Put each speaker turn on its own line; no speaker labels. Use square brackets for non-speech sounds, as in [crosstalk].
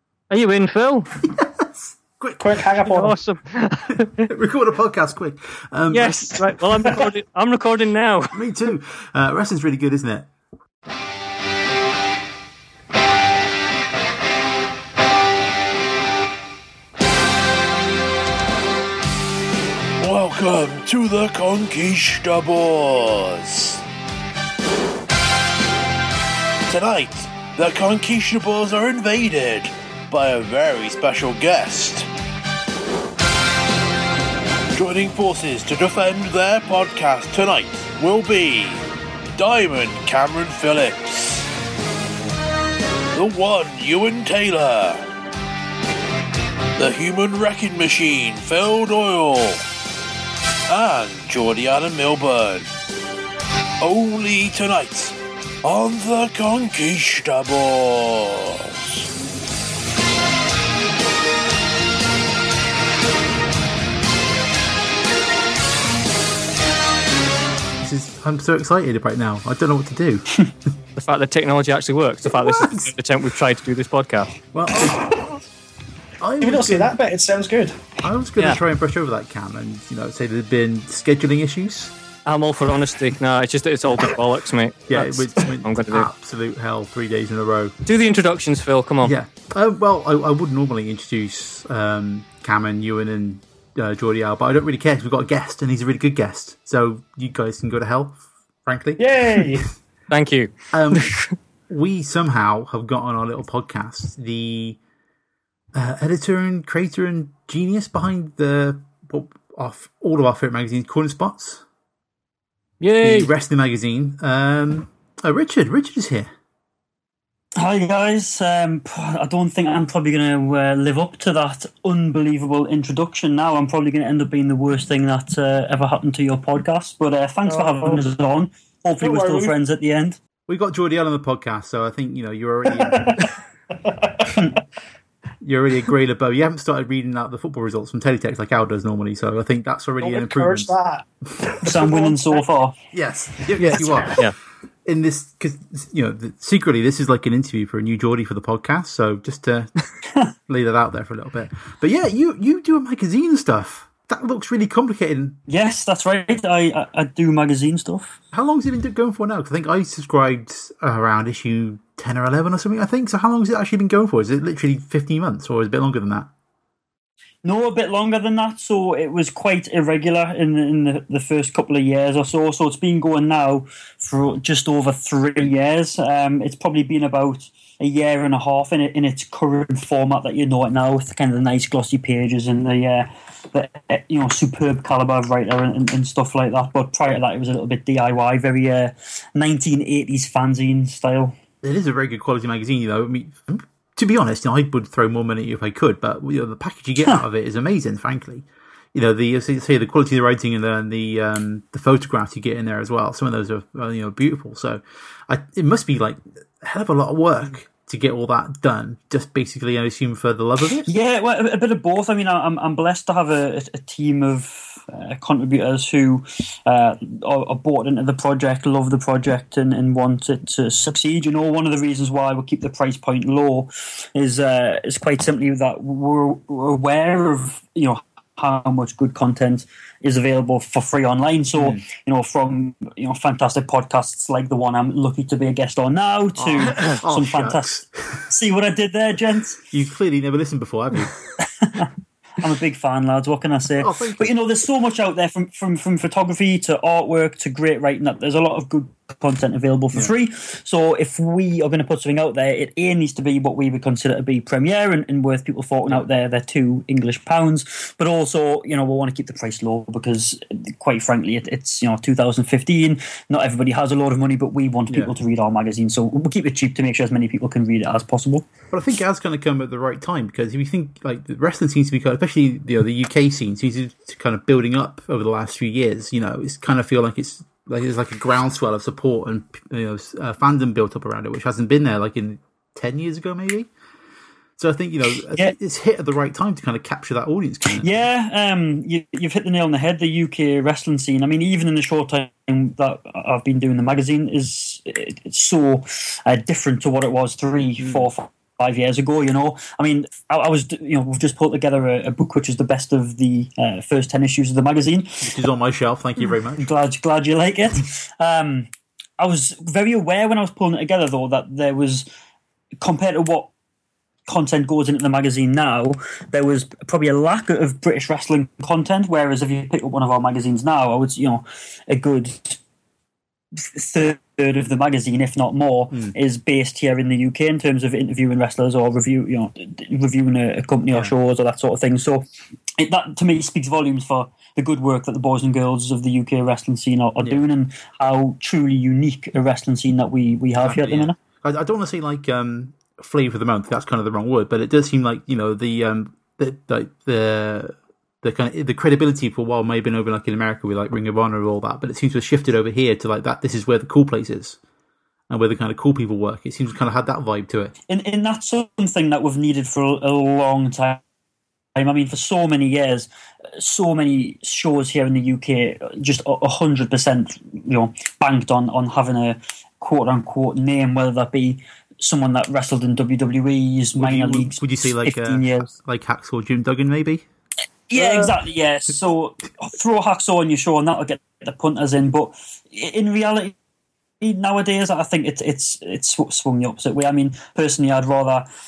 Are you in, [laughs] Phil?
Quick,
Quick, hang up on.
awesome.
record a podcast quick. Um,
[laughs] yes. Right. Well, I'm recording. I'm recording now.
Me too. Uh, wrestling's really good, isn't it?
Welcome to the Conquistadors. Tonight, the Conquistadors are invaded by a very special guest. Joining forces to defend their podcast tonight will be Diamond Cameron Phillips, the one Ewan Taylor, the human wrecking machine Phil Doyle and Georgiana Milburn. Only tonight on The Conquistadors.
This is. I'm so excited right now. I don't know what to
[laughs]
do.
The fact that technology actually works. The fact this is the attempt we've tried to do this podcast.
Well, I, I
You don't
was
see
gonna,
that bit. It sounds good.
I was going to
Yeah.
try and brush over that cam and you know say there'd been scheduling issues.
I'm all for honesty. No, it's just it's all been bollocks, mate.
Yeah,
That's
it went,
[laughs]
went
I'm going to do.
absolute hell three days in a row.
Do the introductions, Phil. Come on.
Yeah. Uh, well, I, I would normally introduce um, Cameron, Ewan, and uh, Geordie Al, but I don't really care because we've got a guest and he's a really good guest. So you guys can go to hell, frankly. [laughs]
Yay!
Thank you.
Um, we somehow have got on our little podcast the uh, editor and creator and genius behind the well, off all of our favorite magazines, Corner Spots,
Yay.
the wrestling magazine. Um, oh, Richard, Richard is here.
Hi guys. Um, p- I don't think I'm probably going to uh, live up to that unbelievable introduction. Now I'm probably going to end up being the worst thing that uh, ever happened to your podcast. But uh, thanks for having us on. Hopefully
Don't
we're still
worry.
friends at the end.
We got Geordie Al on the podcast, so I think you know you're already.
[laughs]
You're already a grey LeBeau. You haven't started reading out the football results from Teletext like Al does normally, so I think that's already
Don't
an
encourage
improvement.
that.
Because I'm winning so far.
Yes, yes, you are.
Yeah.
in this because you know th- secretly this is like an interview for a new Geordie for the podcast. So just [laughs] to lay that out there for a little bit. But yeah, you you do a magazine and stuff. That looks really complicated.
Yes, that's right. I, I, I do magazine stuff.
How long's it been going for now? 'Cause I think I subscribed around issue ten or eleven or something. I think. So how long has it actually been going for? Is it literally fifteen months or is it a bit longer than that?
No, a bit longer than that. So it was quite irregular in the, in the, the first couple of years or so. So it's been going now for just over three years. Um, it's probably been about a year and a half in it, in its current format that you know it now, with kind of the nice glossy pages and the uh, the uh, you know superb caliber of writer and, and, and stuff like that. But prior to that, it was a little bit DIY, very uh, 1980s fanzine style.
It is a very good quality magazine, though. I mean, um, to be honest, you know, I would throw more money at you if I could, but you know, the package you get out of it is amazing. Frankly, you know the say say the quality of the writing and the and the, um, the photographs you get in there as well. Some of those are uh, you know beautiful. So, I, it must be like a hell of a lot of work to get all that done. Just basically, I assume for the love of it.
Yeah, well, a, a bit of both. I mean, I- I'm, I'm blessed to have a, a- a team of uh, contributors who uh, are, are bought into the project, love the project, and, and want it to succeed. You know, one of the reasons why we keep the price point low is uh, is quite simply that we're, we're aware of you know how much good content is available for free online. So
Hmm.
you know, from you know fantastic podcasts like the one I'm lucky to be a guest on now, to
Oh,
[coughs] some
shucks.
fantastic. See what I did there, gents.
You clearly never listened before, have you?
I'm a big fan, lads. What can I say?
Oh, thank you.
But you know, there's so much out there from from from photography to artwork to great writing. That there's a lot of good content available for free. So if we are going to put something out there, it a needs to be what we would consider to be premiere and, and worth people forking out there their two English pounds. But also, you know, we want to keep the price low because, quite frankly, it, it's you know 2015. Not everybody has a lot of money, but we want people to read our magazine, so we'll keep it cheap to make sure as many people can read it as possible.
But I think it has kind of come at the right time because if you think like the wrestling seems to be kind of, especially you know, the UK scene seems to to kind of building up over the last few years. You know, it's kind of feel like it's like there's like a groundswell of support and you know s- uh, fandom built up around it, which hasn't been there like in ten years ago maybe. So I think you know I
Yeah.
think it's hit at the right time to kind of capture that audience. Kind of.
Yeah, um, you, you've hit the nail on the head. The UK wrestling scene. I mean, even in the short time that I've been doing the magazine, is it, it's so uh, different to what it was three, four, five five years ago. You know, I mean, I, I was you know we've just pulled together a, a book which is the best of the uh, first ten issues of the magazine.
Which is on my shelf. Thank you very much.
Glad glad you like it. Um, I was very aware when I was pulling it together though that there was compared to what content goes into the magazine now, there was probably a lack of British wrestling content. Whereas if you pick up one of our magazines now, I would you know a good third of the magazine, if not more, is based here in the UK in terms of interviewing wrestlers or review, you know, d- d- reviewing a, a company or shows or that sort of thing. So it, that to me speaks volumes for the good work that the boys and girls of the UK wrestling scene are, are doing and how truly unique a wrestling scene that we we have here at the
Yeah.
minute.
I, I don't want to say like um, flavor of the month. That's kind of the wrong word, but it does seem like you know the um, the like the the kind of the credibility for a while may have been over like in America with like Ring of Honor and all that, but it seems to have shifted over here to like that. This is where the cool place is, and where the kind of cool people work. It seems to kind of had that vibe to it.
and, and that's something that we've needed for a, a long time. I mean, for so many years, uh, so many shows here in the UK uh, just a hundred percent, you know, banked on on having a quote unquote name, whether that be someone that wrestled in WWE's
Would
minor
you,
leagues.
would, would you say like
fifteen
uh,
years?
like Hacksaw Jim Duggan maybe?
Yeah, exactly. Yeah, so throw hacksaw on your show, and that'll get the punters in. But i- in reality, nowadays, I think it's it's it's sw- swung the opposite way. I mean, personally, I'd rather